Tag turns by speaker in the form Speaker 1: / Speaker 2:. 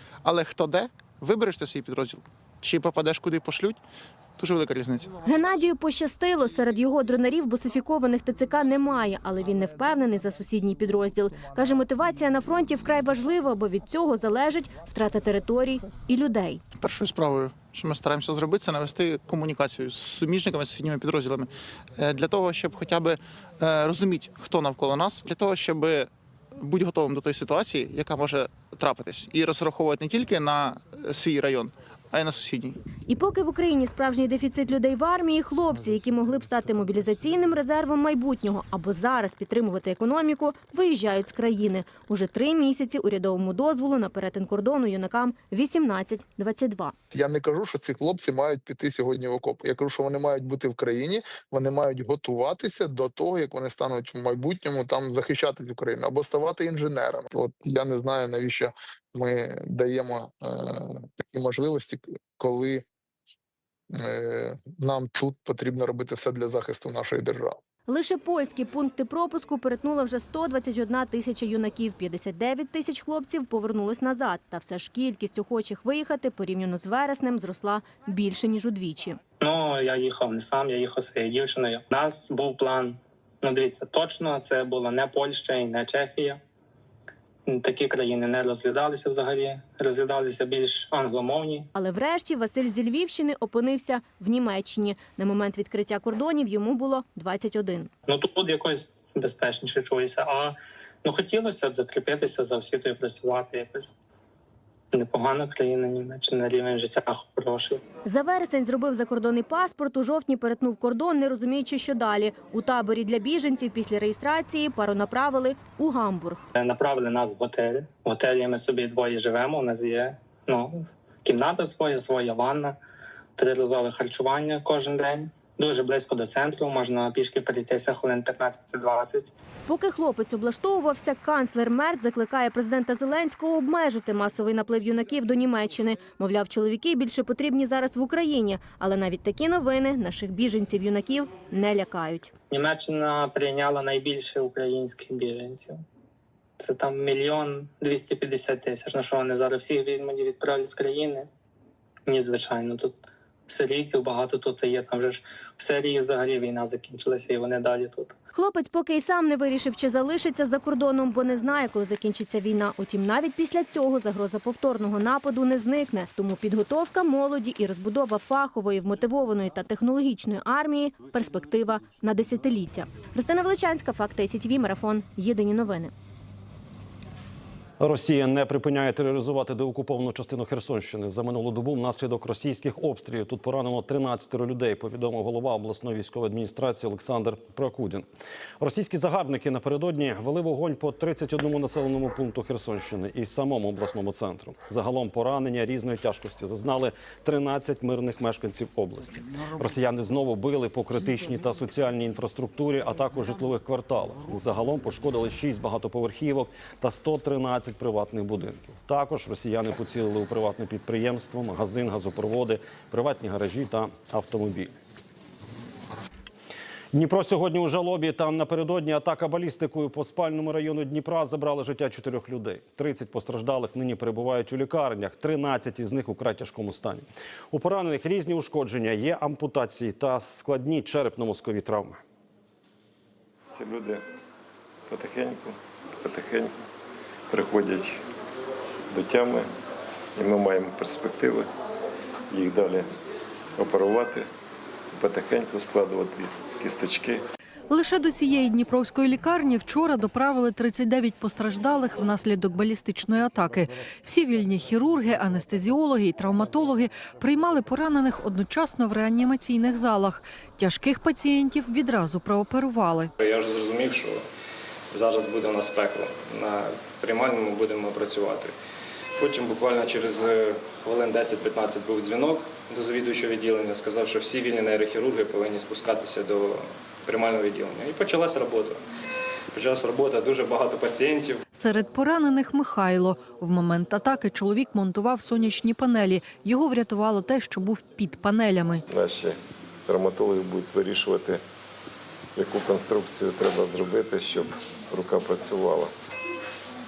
Speaker 1: Але хто де, вибереш ти свій підрозділ. Чи попадеш куди пошлють, дуже велика різниця.
Speaker 2: Геннадію пощастило. Серед його дронарів бусифікованих ТЦК немає, але він не впевнений за сусідній підрозділ. Каже, мотивація на фронті вкрай важлива, бо від цього залежить втрата територій і людей.
Speaker 1: Першою справою, що ми стараємося зробити, це навести комунікацію з суміжниками, з сусідніми підрозділами Е, для того, щоб хоча б е, розуміти, хто навколо нас, для того, щоб бути готовим до тої ситуації, яка може трапитись, і розраховувати не тільки на е, свій район, а й на сусідній.
Speaker 2: І поки в Україні справжній дефіцит людей в армії, хлопці, які могли б стати мобілізаційним резервом майбутнього або зараз підтримувати економіку, виїжджають з країни. Уже три місяці урядовому дозволу на перетин кордону юнакам 18-22.
Speaker 3: Я не кажу, що ці хлопці мають піти сьогодні в окоп. Я кажу, що вони мають бути в країні, вони мають готуватися до того, як вони стануть в майбутньому там захищати цю країну або ставати інженерами. От я не знаю навіщо ми даємо е, такі можливості, коли е, нам тут потрібно робити все для захисту нашої держави.
Speaker 2: Лише польські пункти пропуску перетнула вже 121 тисяча юнаків. 59 тисяч хлопців повернулось назад. Та все ж кількість охочих виїхати порівняно з вереснем зросла більше ніж удвічі.
Speaker 4: Ну, я їхав не сам, я їхав своєю дівчиною. У нас був план. Ну, дивіться, точно це була не Польща і не Чехія. Такі країни не розглядалися взагалі, розглядалися більш англомовні.
Speaker 2: Але врешті Василь зі Львівщини опинився в Німеччині. На момент відкриття кордонів йому було 21.
Speaker 4: Ну тут якось безпечніше чується. А ну хотілося б закріпитися за освітою, працювати якось. Непогана країна Німеччина, рівень життя хороший.
Speaker 2: За вересень зробив закордонний паспорт. У жовтні перетнув кордон, не розуміючи, що далі. У таборі для біженців після реєстрації пару направили у Гамбург.
Speaker 4: Направили нас в готель. В готелі ми собі двоє живемо. У нас є ну, кімната своя, своя ванна, триразове харчування кожен день. Дуже близько до центру. Можна пішки перейтися хвилин 15-20.
Speaker 2: Поки хлопець облаштовувався, канцлер Мерц закликає президента Зеленського обмежити масовий наплив юнаків до Німеччини. Мовляв, чоловіки більше потрібні зараз в Україні, але навіть такі новини наших біженців-юнаків не лякають.
Speaker 4: Німеччина прийняла найбільше українських біженців. Це там мільйон 250 тисяч. На що вони зараз всіх візьмуть і відправлять з країни? Ні, звичайно, тут сирійців багато тут є. Там же ж в Сирії взагалі війна закінчилася, і вони далі тут.
Speaker 2: Хлопець поки й сам не вирішив, чи залишиться за кордоном, бо не знає, коли закінчиться війна. Утім, навіть після цього загроза повторного нападу не зникне. Тому підготовка молоді і розбудова фахової, вмотивованої та технологічної армії перспектива на десятиліття. Христина Величанська, факти СІТВ, марафон. Єдині новини.
Speaker 5: Росія не припиняє тероризувати деокуповану частину Херсонщини. За минулу добу внаслідок російських обстрілів тут поранено 13 людей. Повідомив голова обласної військової адміністрації Олександр Прокудін. Російські загарбники напередодні вели вогонь по 31 населеному пункту Херсонщини і самому обласному центру. Загалом поранення різної тяжкості зазнали 13 мирних мешканців області. Росіяни знову били по критичній та соціальній інфраструктурі, а також житлових кварталах. Загалом пошкодили 6 багатоповерхівок та 113 приватних будинків. Також росіяни поцілили у приватне підприємство, магазин, газопроводи, приватні гаражі та автомобілі. Дніпро сьогодні у жалобі. Там напередодні атака балістикою по спальному району Дніпра забрали життя чотирьох людей. 30 постраждалих нині перебувають у лікарнях. 13 із них у край тяжкому стані. У поранених різні ушкодження, є ампутації та складні черепно-мозкові травми.
Speaker 6: Ці люди потихеньку, потихеньку приходять до тями, і ми маємо перспективи їх далі оперувати, потихеньку складувати кісточки.
Speaker 7: Лише до цієї дніпровської лікарні вчора доправили 39 постраждалих внаслідок балістичної атаки. Всі вільні хірурги, анестезіологи і травматологи приймали поранених одночасно в реанімаційних залах. Тяжких пацієнтів відразу прооперували.
Speaker 8: Я вже зрозумів, що зараз буде у нас пекло. На приймальному будемо працювати. Потім буквально через е, хвилин 10-15 був дзвінок до завідуючого відділення, сказав, що всі вільні нейрохірурги повинні спускатися до приймального відділення. І почалась робота. Почалась робота, дуже багато пацієнтів.
Speaker 7: Серед поранених Михайло. В момент атаки чоловік монтував сонячні панелі. Його врятувало те, що був під панелями.
Speaker 6: Наші травматологи будуть вирішувати, яку конструкцію треба зробити, щоб рука працювала.